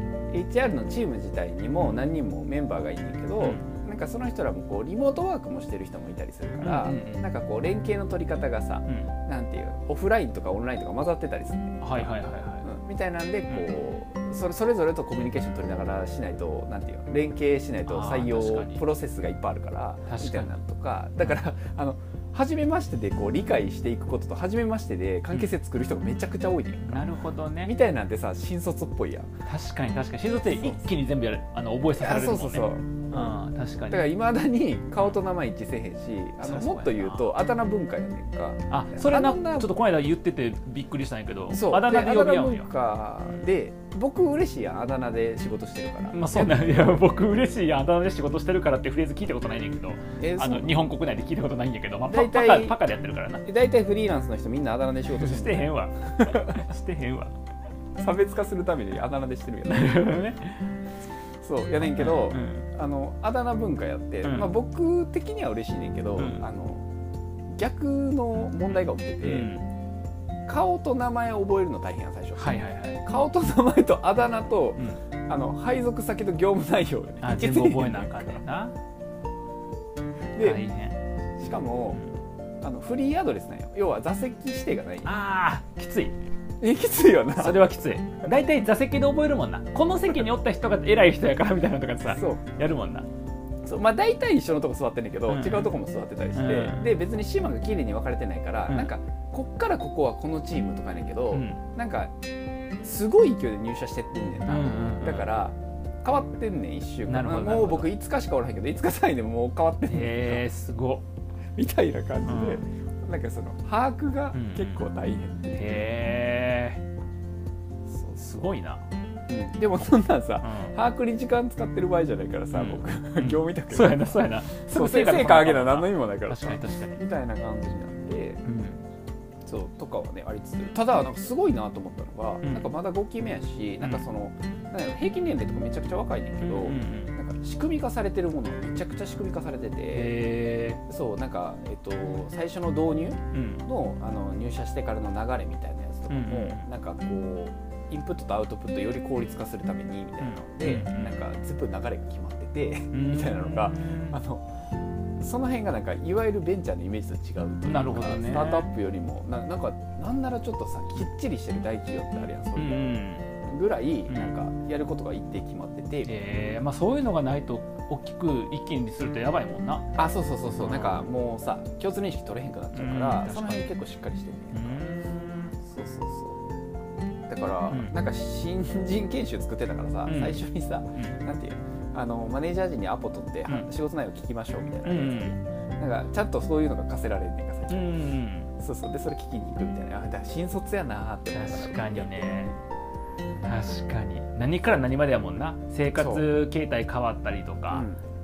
HR のチーム自体にも何人もメンバーがいるんだけど、うんなんかその人らもこうリモートワークもしてる人もいたりするから、うんうんうんなんかこう連携の取り方がさ、うんなんていうオフラインとかオンラインとか混ざってたりする、はいはいはいはうんみたいなんでこう、それそれぞれとコミュニケーション取りながらしないとなんていうの連携しないとあー採用確かにプロセスがいっぱいあるから確かにみたいなのとかだからあの初めましてでこう理解していくことと初めましてで関係性作る人がめちゃくちゃ多いね、いなるほどみねたいなんでさ新卒っぽいやん確かに確かに新卒って一気に全部やるあの覚えさせらあれるそもんうねそうそううん確かだにからいまだに顔と名前一致せへんしあそりのゃそうやなもっと言うとあだ名文化やねんかあそれあなだち名ょっとこの間言っててびっくりしたんやけどそうあだ名で呼び合うんでよあだ名文化で僕嬉しいやんあだ名で仕事してるからまあそうなんいや僕嬉しいやんあだ名で仕事してるからってフレーズ聞いたことないねんけどえあそうの日本国内で聞いたことないんやけど、まあ、パ大パ体カパカでやってるからな大体フリーランスの人みんなあだ名で仕事ししててへ るん わしてへんわ差別化するためにあだ名でしてるやんなるほどね そうやねんけど、うんあのあだ名文化やって、うんまあ、僕的には嬉しいねんけど、うんあの逆の問題が起きてうて、ん顔と名前を覚えるの大変やん最初、はいはいはい、顔と名前とあだ名とう、ん、あの配属先と業務内容がねあいけ全部てへん覚えなあかんねんなで、大変しかもあのフリーアドレスなんよ要は座席指定がない あーきついえきついよなそれはきつい大体座席で覚えるもんなこの席におった人が偉い人やからみたいなのとかさそうやるもんなそうまあ大体一緒のとこ座ってんねんけど、うん違うとこも座ってたりして、うんで別に島が綺麗に分かれてないから、うんなんかこっからここはこのチームとかやねんけど、うんなんかすごい勢いで入社してってんねんな、うんうんうんだから変わってんねん1週な間るほどなるもほうど僕5日しかおらへんけど5日単位でももう変わってんねん、えー、すごっみたいな感じで、うなんかその把握が結構大変、へえそうすごいな、うんでもそんなんさ、う把握に時間使ってる場合じゃないからさ、うん僕ん 業務委託そうやなそうやな すぐ成成果果とかも上あるげからなな何の意味もないから確かに確かに、みたいな感じになってうん、そうとかはねありつつただなんかすごいなと思ったのうが、んなんかまだ5期目やし、なんかそのなんやろ平均年齢とかめちゃくちゃ若いねんけど、うんうんうんなんか仕組み化されてるものめちゃくちゃ仕組み化されててへそうなんか、えっと、最初の導入えうんのあの入社してからの流れみたいなやつとかも、うんうんなんかこうインプットとアウトプットより効率化するためにみたいなので、うんなんか全部流れが決まっててみみたいなのがああのその辺がなんかいわゆるベンチャーのイメージと違うというかなるほどねスタートアップよりもななんかなんならちょっとさきっちりしてる大企業ってあるやんそううんういうんぐらいんなんかやることが一定決まってて、えーまあ、そういうのがないと大きく一気にするとやばいもんなあそうそうそうそう、うんなんかもうさ共通認識取れへんくなっちゃうかうんら、確かにその辺結構しっかりしてるね、そうそうそうだから、うんなんか新人研修作ってたからさ、うん最初にさうんなんていうあのマネージャー陣にアポ取って、うん仕事内容聞きましょうみたいなうやつ、んなんかちゃんとそういうのが課せられんねんかう最初、んそうそうでそれ聞きに行くみたいなあだから新卒やなーって思いながら確かにね確かに何から何までやもんな生活形態変わったりとうか、ん